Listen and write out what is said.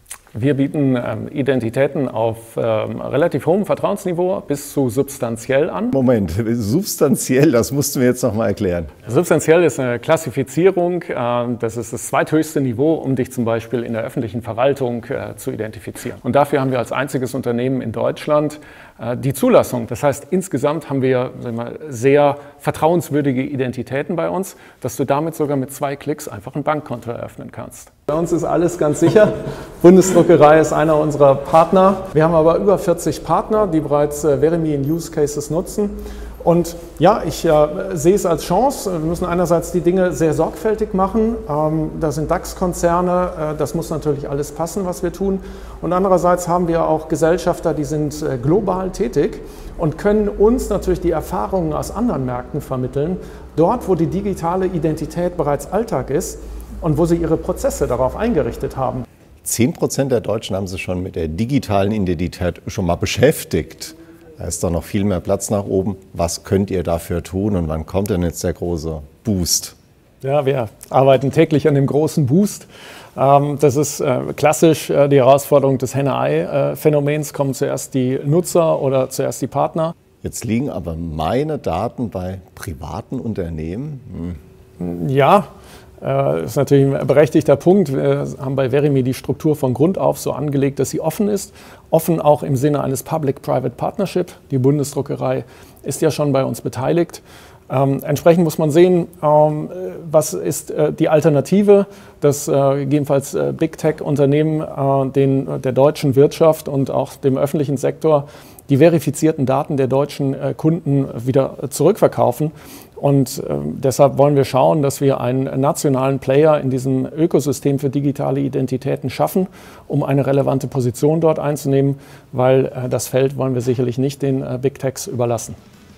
Wir bieten ähm, Identitäten auf ähm, relativ hohem Vertrauensniveau bis zu substanziell an. Moment, substanziell, das musst du mir jetzt noch mal erklären. Substanziell ist eine Klassifizierung, äh, das ist das zweithöchste Niveau, um dich zum Beispiel in der öffentlichen Verwaltung äh, zu identifizieren. Und dafür haben wir als einziges Unternehmen in Deutschland die Zulassung. Das heißt, insgesamt haben wir mal, sehr vertrauenswürdige Identitäten bei uns, dass du damit sogar mit zwei Klicks einfach ein Bankkonto eröffnen kannst. Bei uns ist alles ganz sicher. Bundesdruckerei ist einer unserer Partner. Wir haben aber über 40 Partner, die bereits äh, Verimi in Use Cases nutzen. Und ja, ich äh, sehe es als Chance. Wir müssen einerseits die Dinge sehr sorgfältig machen. Ähm, da sind DAX-Konzerne, äh, das muss natürlich alles passen, was wir tun. Und andererseits haben wir auch Gesellschafter, die sind äh, global tätig und können uns natürlich die Erfahrungen aus anderen Märkten vermitteln. Dort, wo die digitale Identität bereits Alltag ist und wo sie ihre Prozesse darauf eingerichtet haben. Zehn Prozent der Deutschen haben sich schon mit der digitalen Identität schon mal beschäftigt. Da ist doch noch viel mehr Platz nach oben. Was könnt ihr dafür tun und wann kommt denn jetzt der große Boost? Ja, wir arbeiten täglich an dem großen Boost. Ähm, das ist äh, klassisch äh, die Herausforderung des Henne-Ei-Phänomens. Kommen zuerst die Nutzer oder zuerst die Partner? Jetzt liegen aber meine Daten bei privaten Unternehmen. Hm. Ja, das äh, ist natürlich ein berechtigter Punkt. Wir haben bei Verimi die Struktur von Grund auf so angelegt, dass sie offen ist. Offen auch im Sinne eines Public-Private Partnership. Die Bundesdruckerei ist ja schon bei uns beteiligt. Ähm, entsprechend muss man sehen, ähm, was ist äh, die Alternative, dass äh, gegebenenfalls äh, Big Tech-Unternehmen äh, der deutschen Wirtschaft und auch dem öffentlichen Sektor die verifizierten Daten der deutschen äh, Kunden wieder zurückverkaufen. Und äh, deshalb wollen wir schauen, dass wir einen nationalen Player in diesem Ökosystem für digitale Identitäten schaffen, um eine relevante Position dort einzunehmen, weil äh, das Feld wollen wir sicherlich nicht den äh, Big Techs überlassen.